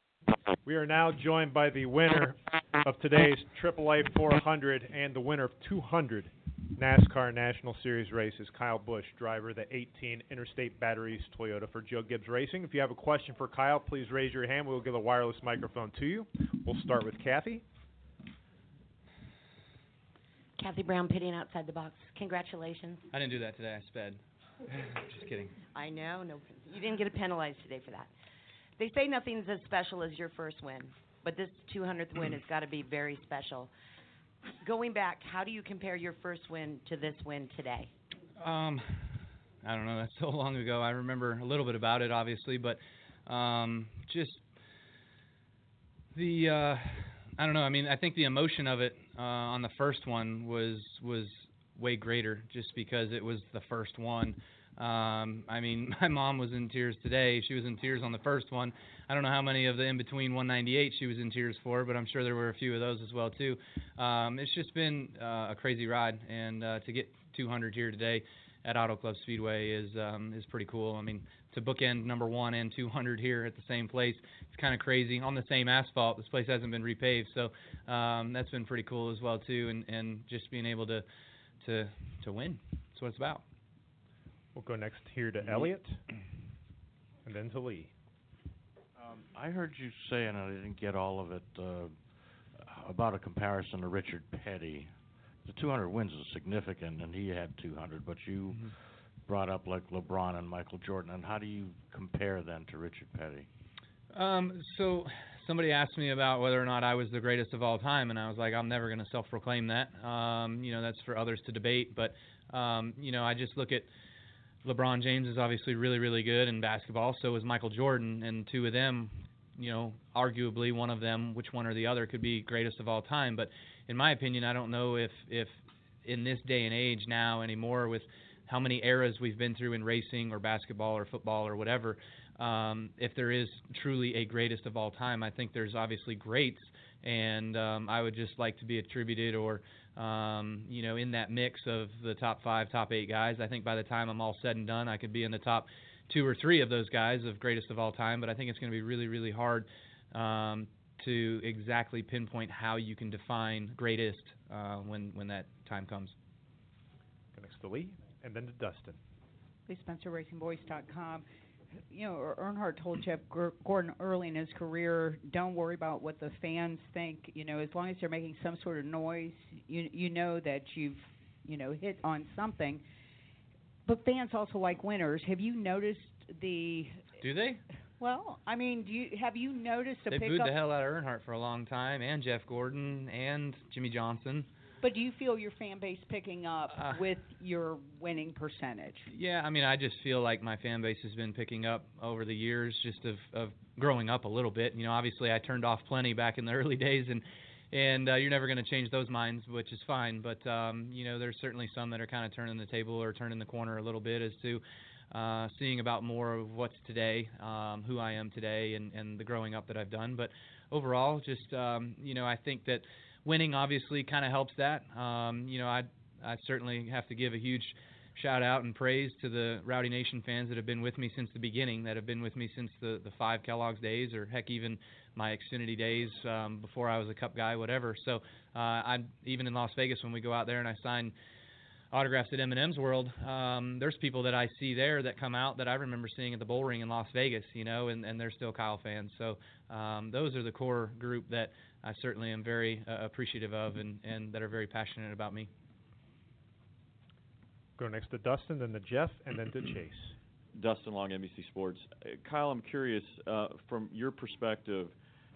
We are now joined by the winner of today's AAA 400 and the winner of 200 NASCAR National Series races, Kyle Busch, driver of the 18 Interstate Batteries Toyota for Joe Gibbs Racing. If you have a question for Kyle, please raise your hand. We'll give a wireless microphone to you. We'll start with Kathy. Kathy Brown pitting outside the box. Congratulations. I didn't do that today. I sped. Just kidding. I know, no, you didn't get penalized today for that. They say nothing's as special as your first win, but this 200th win has got to be very special. Going back, how do you compare your first win to this win today? Um, I don't know. That's so long ago. I remember a little bit about it, obviously, but um, just the uh, I don't know. I mean, I think the emotion of it uh, on the first one was was way greater, just because it was the first one. Um, I mean, my mom was in tears today. She was in tears on the first one. I don't know how many of the in between 198 she was in tears for, but I'm sure there were a few of those as well too. Um, it's just been uh, a crazy ride, and uh, to get 200 here today at Auto Club Speedway is um, is pretty cool. I mean, to bookend number one and 200 here at the same place, it's kind of crazy on the same asphalt. This place hasn't been repaved, so um, that's been pretty cool as well too, and and just being able to to to win. That's what it's about. We'll go next here to Elliot, and then to Lee. Um, I heard you say, and I didn't get all of it, uh, about a comparison to Richard Petty. The 200 wins is significant, and he had 200, but you Mm-hmm. brought up like LeBron and Michael Jordan. And how do you compare then to Richard Petty? Um, so somebody asked me about whether or not I was the greatest of all time, and I was like, I'm never going to self-proclaim that. Um, you know, that's for others to debate. But um, you know, I just look at LeBron James is obviously really, really good in basketball. So is Michael Jordan, and two of them, you know, arguably one of them, which one or the other, could be greatest of all time. But in my opinion, I don't know if if in this day and age now anymore with how many eras we've been through in racing or basketball or football or whatever, um, if there is truly a greatest of all time, I think there's obviously greats, and um, I would just like to be attributed or um, you know in that mix of the top five, top eight guys. I think by the time I'm all said and done, I could be in the top two or three of those guys of greatest of all time. But I think it's going to be really, really hard um, to exactly pinpoint how you can define greatest uh, when when that time comes. Go next to Lee, and then to Dustin. Lee Spencer, RacingVoice.com. You know, er-, Earnhardt told Jeff Gor- Gordon early in his career, "Don't worry about what the fans think. You know, as long as they're making some sort of noise, you you know that you've you know hit on something." But fans also like winners. Have you noticed the Do they? Well, I mean, do you have you noticed a They booed the hell out of Earnhardt for a long time, and Jeff Gordon, and Jimmie Johnson. But do you feel your fan base picking up Uh, with your winning percentage? Yeah, I mean, I just feel like my fan base has been picking up over the years, just of of growing up a little bit. You know, obviously I turned off plenty back in the early days, and and uh, you're never going to change those minds, which is fine. But um, you know, there's certainly some that are kind of turning the table or turning the corner a little bit as to uh, seeing about more of what's today, um, who I am today, and and the growing up that I've done. But overall, just um, you know, I think that winning obviously kind of helps that. Um, you know, I I certainly have to give a huge shout out and praise to the Rowdy Nation fans that have been with me since the beginning, that have been with me since the the five Kellogg's days, or heck, even my Xfinity days um, before I was a Cup guy, whatever. So uh, I even in Las Vegas when we go out there and I sign autographs at M&M's World, um, there's people that I see there that come out that I remember seeing at the Bull Ring in Las Vegas, you know, and, and they're still Kyle fans. So um, those are the core group that I certainly am very uh, appreciative of and, and that are very passionate about me. Go next to Dustin, then to Jeff, and then to Chase. Dustin Long, NBC Sports. Uh, Kyle, I'm curious uh, from your perspective.